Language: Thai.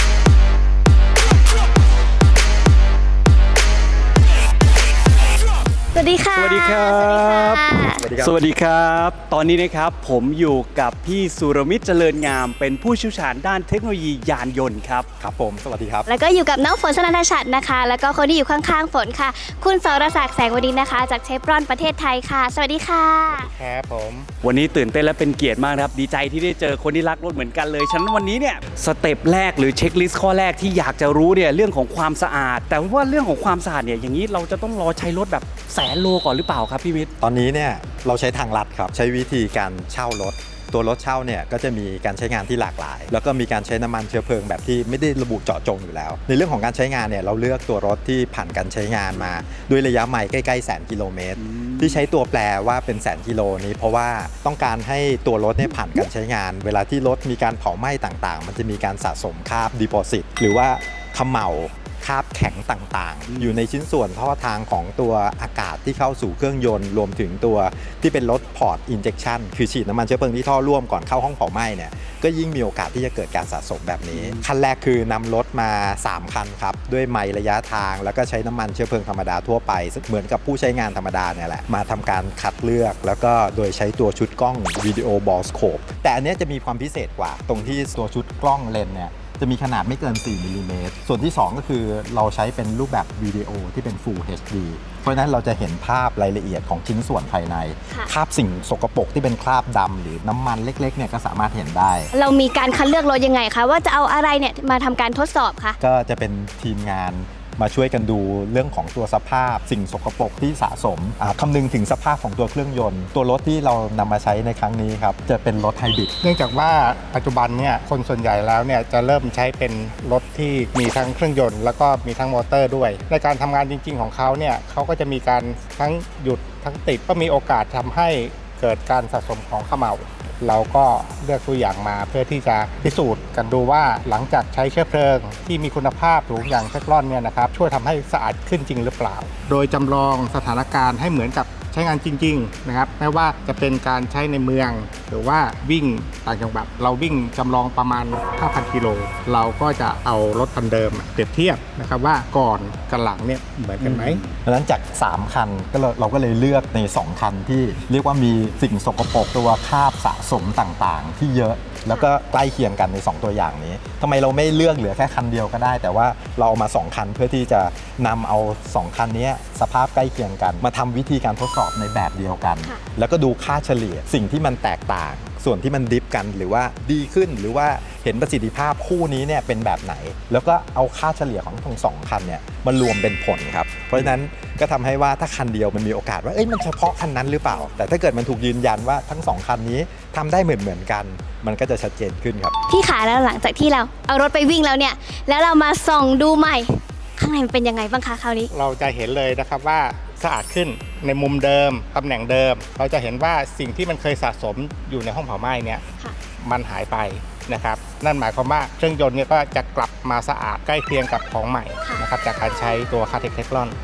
ดีค่ะ สวัสดีครับ สวัสดีค่ะสวัสดีครับ ตอนนี้นะครับผมอยู่กับพี่สุรมิตรเจริญงาม เป็นผู้เชี่ยวชาญด้านเทคโนโลยียานยนต์ครับ ครับผม สวัสดีครับ แล้วก็อยู่กับน้องฝนชนันทชัดนะคะ แล้วก็คนที่อยู่ข้างๆฝนค่ะ คุณสรศักดิ์แสงวดินนะคะ จากเชฟรอนประเทศไทยค่ะ สวัสดีค่ะ ครับผม วันนี้ตื่นเต้นและเป็นเกียรติมากนะครับ ดีใจที่ได้เจอคนที่รักรถเหมือนกันเลย ฉะนั้นวันนี้เนี่ยสเต็ปแรกหรือเช็คลิสต์ข้อแรกที่อยากจะรู้เนี่ยเรื่องของความสะอาด แต่ว่าเรื่องของความสะอาดเนี่ยอย่างนี้เราจะต้องรอใช้รถแบบแสนโลก่อนหรือเปล่าครับพี่มิตรตอนนี้เนี่ยเราใช้ทางลัดครับ ใช้วิธีการเช่ารถ ตัวรถเช่าเนี่ยก็จะมีการใช้งานที่หลากหลาย แล้วก็มีการใช้น้ำมันเชื้อเพลิงแบบที่ไม่ได้ระบุเจาะจงอยู่แล้ว ในเรื่องของการใช้งานเนี่ยเราเลือกตัวรถที่ผ่านการใช้งานมา ด้วยระยะใหม่ใกล้ๆแสนกิโลเมตร ที่ใช้ตัวแปรว่าเป็นแสนกิโลนี้ เพราะว่าต้องการให้ตัวรถเนี่ยผ่านการใช้งาน เวลาที่รถมีการเผาไหม้ต่างๆ มันจะมีการสะสมคราบดิโพซิตหรือว่าเขม่า คราบแข็งต่างๆ อยู่ในชิ้นส่วนท่อทางของตัวอากาศที่เข้าสู่เครื่องยนต์ รวมถึงตัวที่เป็นรถพอร์ตอินเจ t ชันคือฉีดน้ำมันเชื้อเพลิงที่ท่อร่วมก่อนเข้าห้องเผาไหม้เนี่ยก็ยิ่งมีโอกาสที่จะเกิดการสะสมแบบนี้ขั้นแรกคือนำรถมา 3 คันครับ ด้วยไมล์ระยะทาง แล้วก็ใช้น้ำมันเชื้อเพลิงธรรมดาทั่วไป เหมือนกับผู้ใช้งานธรรมดาเนี่ยแหละ มาทำการคัดเลือก แล้วก็โดยใช้ตัวชุดกล้องวิดีโอบอลสโคปแต่อันนี้จะมีความพิเศษกว่า ตรงที่ตัวชุดกล้องเลนเนี่ย จะมีขนาดไม่เกิน 4มิลลิเมตรส่วนที่ 2 ก็คือเราใช้เป็นรูปแบบวิดีโอที่เป็น Full HD เพราะฉะนั้นเราจะเห็นภาพรายละเอียดของชิ้นส่วนภายใน ค่ะ คราบสิ่งสกปรกที่เป็นคราบดำหรือน้ำมันเล็กๆเนี่ยก็สามารถเห็นได้ เรามีการคัดเลือกรถยังไงคะ ว่าจะเอาอะไรเนี่ยมาทำการทดสอบคะ ก็จะเป็นทีมงาน มาช่วยกันดูเรื่องของตัวสภาพ สิ่งสกปรกที่สะสมคำนึงถึงสภาพของตัวเครื่องยนต์ ตัวรถที่เรานำมาใช้ในครั้งนี้ครับจะเป็นรถไฮบริดเนื่องจากว่าปัจจุบันเนี่ยคนส่วนใหญ่แล้วเนี่ยจะเริ่มใช้เป็นรถที่มีทั้งเครื่องยนต์แล้วก็มีทั้งมอเตอร์ด้วย ในการทำงานจริง ๆ ของเขาเนี่ยเขาก็จะมีการทั้งหยุดทั้งติดก็มีโอกาสทำให้เกิดการสะสมของขม่า เราก็เลือกตัวอย่างมาเพื่อที่จะพิสูจน์กันดูว่าหลังจากใช้เชื้อเพลิง ที่มีคุณภาพสูงอย่างเทฟลอนเนี่ยนะครับช่วยทำให้สะอาดขึ้นจริงหรือเปล่า โดยจำลองสถานการณ์ให้เหมือนกับ ช้งานจริงๆนะครับไม่ว่าจะเป็นการใช้ในเมือง หรือว่าวิ่งต่างจังหวัดเราวิ่งจำลองประมาณ 5,000กิโลเราก็จะเอารถคันเดิมเปรียบเทียบนะครับว่าก่อนกับหลังเนี่ยเหมือนกันไหมดังนั้นจาก 3 คันก็เลยเราก็เลยเลือกใน 2 คันที่เรียกว่ามีสิ่งสกปรกตัวคราบสะสมต่างๆ ที่เยอะแล้วก็ใกล้เคียงกันใน 2 ตัวอย่างนี้ทำไมเราไม่เลือกเหลือแค่คันเดียวก็ได้ แต่ว่าเราเอามา 2 คันเพื่อที่จะนำเอา 2 คันนี้สภาพใกล้เคียงกัน มาทำวิธีการทดสอบอบในแบบเดียวกัน ค่ะแล้วก็ดูค่าเฉลี่ยสิ่งที่มันแตกต่าง ส่วนที่มันดิฟกันหรือว่าดีขึ้นหรือว่าเห็นประสิทธิภาพคู่นี้เนี่ยเป็นแบบไหน แล้วก็เอาค่าเฉลี่ยของทั้งสองคันเนี่ยมารวมเป็นผลครับ เพราะฉะนั้นก็ทำให้ว่าถ้าคันเดียวมันมีโอกาสว่าเอ้ยมันเฉพาะคันนั้นหรือเปล่า แต่ถ้าเกิดมันถูกยืนยันว่าทั้งสองคันนี้ทำได้เหมือนเหมือนๆกัน มันก็จะชัดเจนขึ้นครับ พี่ขาแล้วหลังจากที่เราเอารถไปวิ่งแล้วเนี่ย แล้วเรามาส่องดูใหม่ ข้างในมันเป็นยังไงบ้างคะคราวนี้ เราจะเห็นเลยนะครับว่าสะอาดขึ้น ในมุมเดิมตำแหน่งเดิม เราจะเห็นว่าสิ่งที่มันเคยสะสมอยู่ในห้องเผาไหม้เนี่ยค่ะมันหายไปนะครับนั่นหมายความว่าเครื่องยนต์เนี่ยก็จะกลับมาสะอาดใกล้เคียงกับของใหม่นะครับจากการใช้ตัวคาเทคเทคลอน